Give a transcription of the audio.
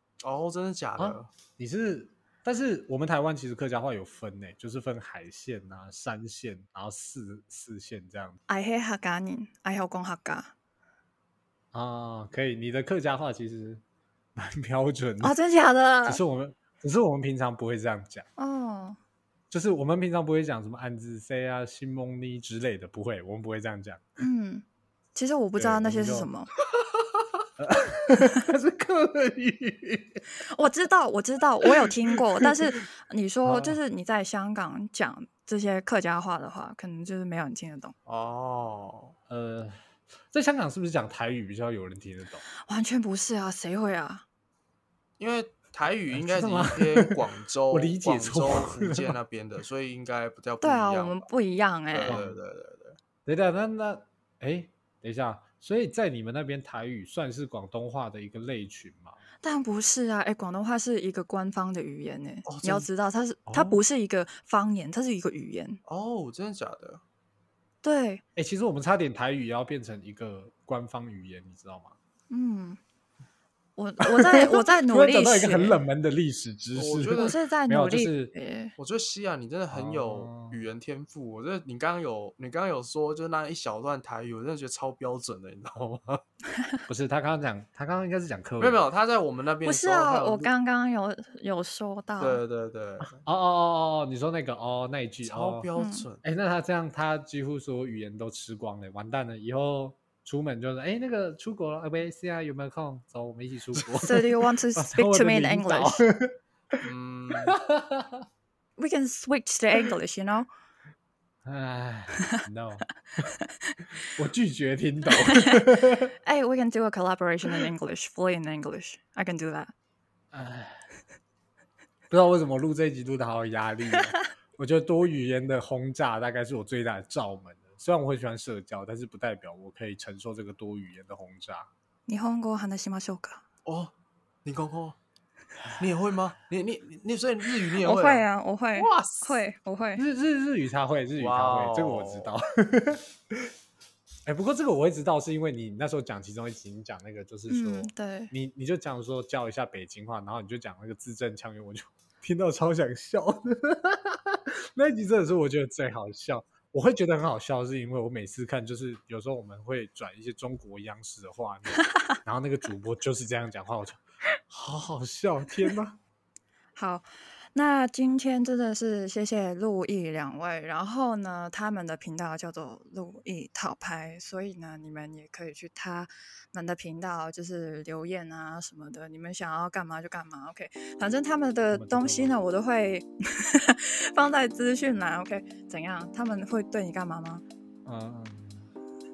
哦，真的假的？啊你是，但是我们台湾其实客家话有分呢、欸就是分海线啊、山线，然后四四线这样，I hate 客家人，I hate 讲客家。啊。可以，你的客家话其实 蛮标准的，哦，真假的只？是我们只是我们平常不会这样讲，哦就是我们平常不会讲什么安子 C 啊、新蒙尼之类的，不会，我们不会这样 讲。嗯，其实我不知对道那我些们是就什么。它是客语，我知道，我知道，我有听过，但 是你说就啊是你在香港讲这些客家话的话，可能就是没有人听得懂，哦，呃。在香港是不是讲台语比较有人听得懂？完全不是啊，谁会啊？因为台语应真该的是吗偏 广州、理解广错州、了福建那边的，所以应该 比较不对一啊，样吧。我们不一嗯样哎、对对对对对，等等，那那哎，诶等一下，所以在你们那边台语算是广东话的一个类群吗？但不是啊，哎，广东话是一个官方的语言呢、哦你要真知道，它是它哦不是一个方言，它是一个语言。哦，真的假的？对，哎，其实我们差点台语也要变成一个官方语言，你知道吗？嗯，我我在我 在突努然力讲到一学个，很冷门的历史知识，我觉得我是在没努有，就力是学。我觉得西亚你真的很有哦语言天赋。我觉得你刚刚有你刚刚有说，就是那一小段台语，我真的觉得超标准的，你知道吗？ 不是他刚刚讲，他刚刚应该是讲客语，没有没有，他在我们那边不的是时候还啊，有我录刚刚有有说到，对对对，哦哦哦哦，你说那个哦那一句超哦，标嗯准。哎，那他这样他几乎所有语言都吃光了，完蛋了，以后。出门就是哎，那个出国了，哎喂，C R 有没有空？走，我们一起出国。 So do you want to 啊 speak 我 to 的 me in 领导 English？嗯， we can switch to English, you know? 唉哎，no，我拒绝听懂。 Hey, we can do a collaboration in English, fully in English. I can do that. 唉，不知道为什么录这一集录的好有压力、哦。我觉得多语言的轰炸大概是我最大的罩门了。虽然我很喜欢社交，但是不代表我可以承受这个多语言的轰炸。日本語を話しましょうか。哦，你公公，你也会吗？你你你你，所以日语你也我会、会。啊，我会，哇塞！会，我会。日日日语他会，日语他会，这个我知道。 哎、不过这个我会知道，是因为你那时候讲其中一集，你讲那个就是说，嗯，对。你你就讲说教一下北京话，然后你就讲那个字正腔圆，我就 听到超想笑 的。那一集真的是我觉得最好笑，我会觉得很好笑，是因为我每次看就是有时候我们会转一些中国央视的画面，然后那个主播就是这样讲话，我就好好笑，天哪！好，那今天真的是谢谢陆毅两位，然后呢，他们的频道叫做陆毅讨拍，所以呢，你们也可以去他们的频道，就是留言啊什么的，你们想要干嘛就干嘛，OK，反正他们的我们东西知呢，道我都会 放在资讯栏，OK，怎样？他们会对你干嘛吗？ 嗯，